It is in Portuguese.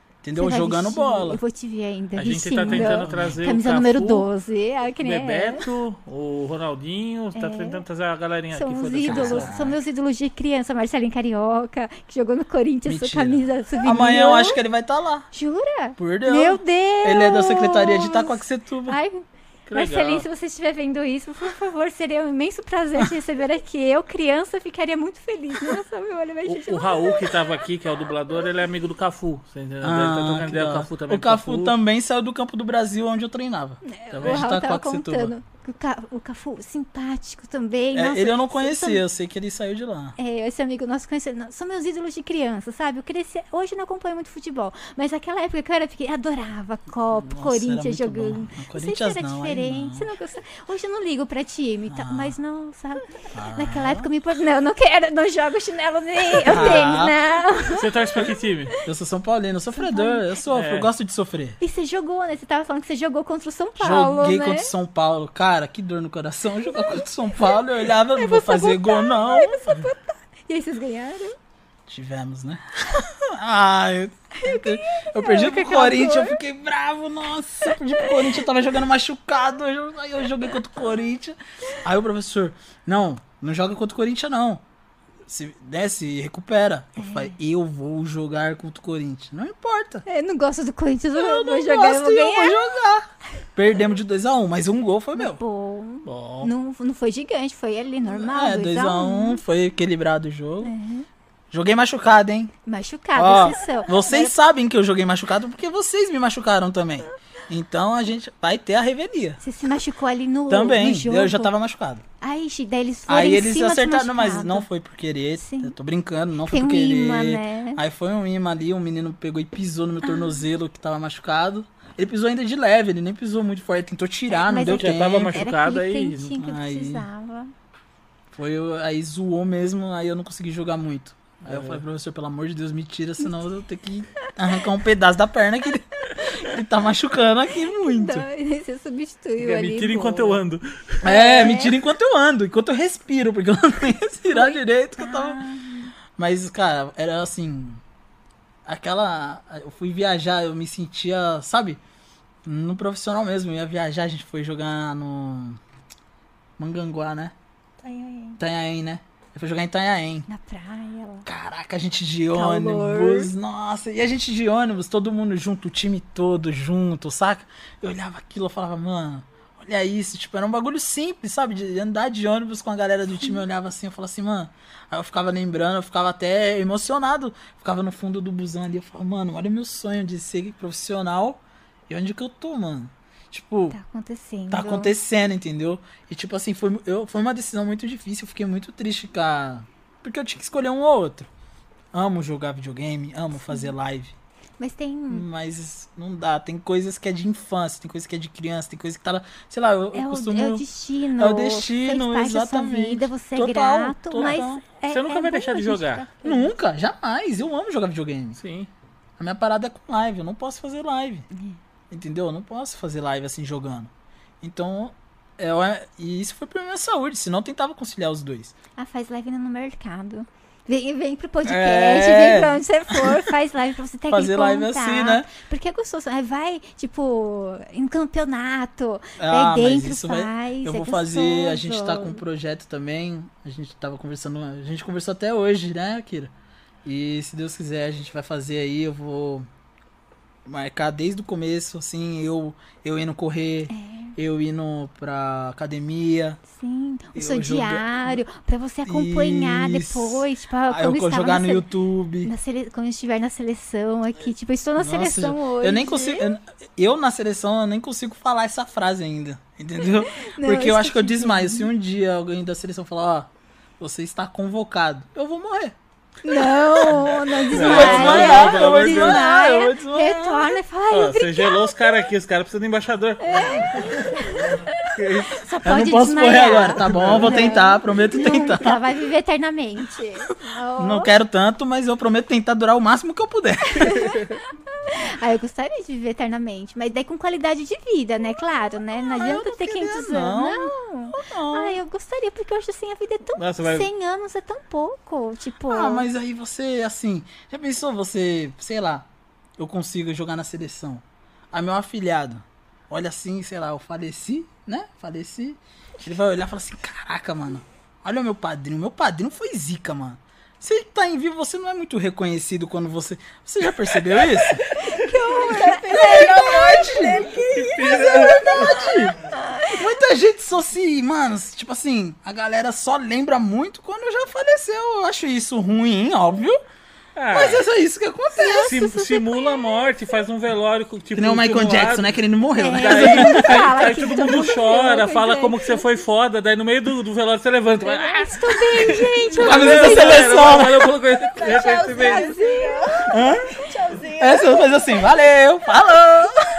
você entendeu? vai Jogando vestir. bola. Eu vou te ver ainda. A gente tá vestindo. tentando trazer Camisa o Cafu, número 12. Ah, que o nem é. Bebeto, o Ronaldinho, tá tentando trazer a né? galerinha São aqui. os foi da seleção. ídolos, são meus ídolos de criança, Marcelinho Carioca, que jogou no Corinthians, sua Mentira. camisa subindo. Amanhã eu acho que ele vai estar lá. Jura? Por Deus. Meu Deus! Ele é da Secretaria de Itacoaxetuba. Ai, Que legal. Marcelinho, se você estiver vendo isso, por favor, seria um imenso prazer te receber aqui. Eu, criança, ficaria muito feliz. Nossa, meu olho vai gente. O, o Raul, que tava aqui, que é o dublador, ele é amigo do Cafu. Você entendeu? ele tá Ah, trocando que ideia da com hora. o Cafu também. O com Cafu também saiu do campo do Brasil onde eu treinava. É, Então, O Também tá de Raul tava Itacoaxetuba. contando que o, Ca... o Cafu, simpático também. É, nossa, tá ele eu não vocês são- conhecia, eu sei que ele saiu de lá. É, esse amigo nosso conheceu. não, São meus ídolos de criança, sabe? Eu cresci. Hoje eu não acompanho muito futebol, mas naquela época que eu era pequena, eu adorava Copa, Nossa, Corinthians era muito jogando. bom. No Não sei se Corinthians era não, aí diferente. não. Ah. Você não gostava. Hoje eu não ligo pra time, tá? mas não, sabe? Naquela época eu me importava. Não, eu não quero, não jogo chinelo nem. Eu Ah. tenho, não. Você torce pra que time? Eu sou São Paulino, eu sofredor, eu sofro, É. eu gosto de sofrer. E você jogou, né? Você tava falando que você jogou contra o São Paulo, Joguei né? contra o São Paulo, cara, que dor no coração jogar contra o São Paulo. Eu olhava, não vou vou fazer gol, não. E aí vocês ganharam? Tivemos, né? ah, eu, eu, perdi pro aquela Corinthians, dor. eu fiquei bravo, nossa, eu perdi pro Corinthians, eu tava jogando machucado, aí eu, aí eu joguei contra o Corinthians. Aí o professor, não, não joga contra o Corinthians, não. se, né, se recupera. É. Eu falei, eu vou jogar contra o Corinthians. Não importa. Eu É, não gosto do Corinthians, eu, Eu não vou jogar, eu gosto vou e eu ganhar. vou jogar. Perdemos de 2x1, mas um gol foi meu. Bom, Bom, não, não foi gigante, foi ali, normal, É, 2 a É. 1 2x1, foi equilibrado o jogo. Joguei machucado, hein? Machucado, Ó, exceção. Vocês sabem que eu joguei machucado porque vocês me machucaram também. Então a gente vai ter a revelia. Você se machucou ali no, Também, no jogo. eu já tava machucado. Ai, Gi, daí eles foram Aí em eles cima do acertaram, não, mas machucado. não foi por querer. Sim. Eu tô brincando, não Tem foi um por querer. imã, né? Aí foi um imã ali, um menino pegou e pisou no meu tornozelo que tava machucado. Ele pisou ainda de leve, ele nem pisou muito forte, tentou tirar, não Mas deu é que- tempo. Já tava machu- Era machucado, aquele aí- tantinho que eu aí- precisava. Foi, eu- aí zoou mesmo, aí eu não consegui jogar muito. Aí eu falei, professor, pelo amor de Deus, me tira, senão eu vou ter que arrancar um pedaço da perna que que tá machucando aqui muito. Então, você substituiu ali. me tira boa. enquanto eu ando. É, me tira enquanto eu ando, enquanto eu respiro, porque eu não tenho respirar direito que eu tava. Mas, cara, era assim. Aquela. Eu fui viajar, eu me sentia, sabe? No profissional mesmo. Eu ia viajar, a gente foi jogar no. Manganguá, né? Tá aí, aí. Itanhaém, né? Eu fui jogar em Itanhaém. Na praia, lá. Caraca, a gente de Calor. ônibus, nossa, e a gente de ônibus, todo mundo junto, o time todo junto, saca? Eu olhava aquilo, eu falava, mano, olha isso, tipo, era um bagulho simples, sabe? De andar de ônibus com a galera do time, eu olhava assim, eu falava assim, mano. Aí eu ficava lembrando, eu ficava até emocionado, ficava no fundo do busão ali, eu falava, mano, olha meu sonho de ser profissional e onde que eu tô, mano? Tipo, Tá acontecendo. tá acontecendo, entendeu? E tipo assim, foi, eu, foi uma decisão muito difícil, eu fiquei muito triste, cara. Porque eu tinha que escolher um ou outro. Amo jogar videogame, amo fazer live. Mas tem. um, Mas não dá. Tem coisas que é de infância, tem coisa que é de criança, tem coisa que tá lá. Sei lá, eu, eu É o, costumo. é o destino. É o destino, Fez parte da sua exatamente. vida, você é Total, grato, total. mas. é- Você nunca é tá? vai bom deixar de a gente jogar. ficar- Nunca, jamais. Eu amo jogar videogame. Sim. A minha parada é com live, eu não posso fazer live. É. Entendeu? Eu não posso fazer live assim jogando. Então, é, e isso foi pra minha saúde, senão eu tentava conciliar os dois. Ah, faz live no mercado. Vem, vem pro podcast, É. vem pra onde você for, faz live pra você ter Fazer aquele live contato. assim, né? Porque é gostoso. Aí vai, tipo, em campeonato, Ah, vai mas dentro, isso vai- faz. Eu é vou fazer, a gostoso. gente tá com um projeto também, a gente tava conversando, a gente conversou até hoje, né, Kira? E se Deus quiser, a gente vai fazer aí, eu vou marcar desde o começo, assim, eu eu indo É. correr, eu indo pra academia, Sim, o Eu seu joga- diário, pra você acompanhar Isso. depois. Tipo, aí eu como vou estava jogar na no sele- YouTube. na sele... Quando estiver na seleção aqui. Tipo, eu estou na Nossa, seleção eu- hoje. Eu nem consigo. Eu, eu, na seleção eu nem consigo falar essa frase ainda. Entendeu? Não, Porque eu isso acho que eu que eu te desmaio. Se um dia alguém da seleção falar, ó, você está convocado, eu vou morrer. Não, não desmaiar, desmaia. eu vou desmaia, desmaiar, eu vou desmaiar. Retorna e fala, ai, Ó, você gelou os caras aqui, os caras precisam de embaixador. É. só Eu pode não posso correr desmaiar. É. agora, tá bom? Eu vou Não. tentar, prometo tentar. Ela vai viver eternamente. Não. Então. Não quero tanto, mas eu prometo tentar durar o máximo que eu puder. Ah, eu gostaria de viver eternamente, mas daí com qualidade de vida, né? Claro, né? Não adianta ter 500 anos. Não. Ah, eu gostaria, porque eu acho assim, a vida é tão... Nossa, vai- 100 anos é tão pouco, tipo... Ah, mas aí você, assim, já pensou você, sei lá, eu consigo jogar na seleção. Aí meu afilhado, olha assim, sei lá, eu faleci, né? Faleci. Ele vai olhar e fala assim, caraca, mano, olha o meu padrinho. Meu padrinho foi zica, mano. Você tá em vivo, você não é muito reconhecido quando você. Você já percebeu isso? É Muita gente só se. Mano, tipo assim, a galera só lembra muito quando já faleceu. Eu acho isso ruim, óbvio. Ah, Mas é só isso que acontece. sim- simula a morte, faz um velório com- tipo. Que nem o Michael simulado. Jackson, né? Que ele não morreu, né? Daí, aí- Fala aí que todo todo mundo mundo chora, chora, fala gente. como que você foi foda, daí no meio do, do velório você levanta. vai, "Ah, Ah, Estou bem, gente. eu Camisa da tô bem." seleção. valeu pelo conhe- assim, reconhecimento. Tchauzinho. Tchauzinho. É, você faz assim, valeu, falou.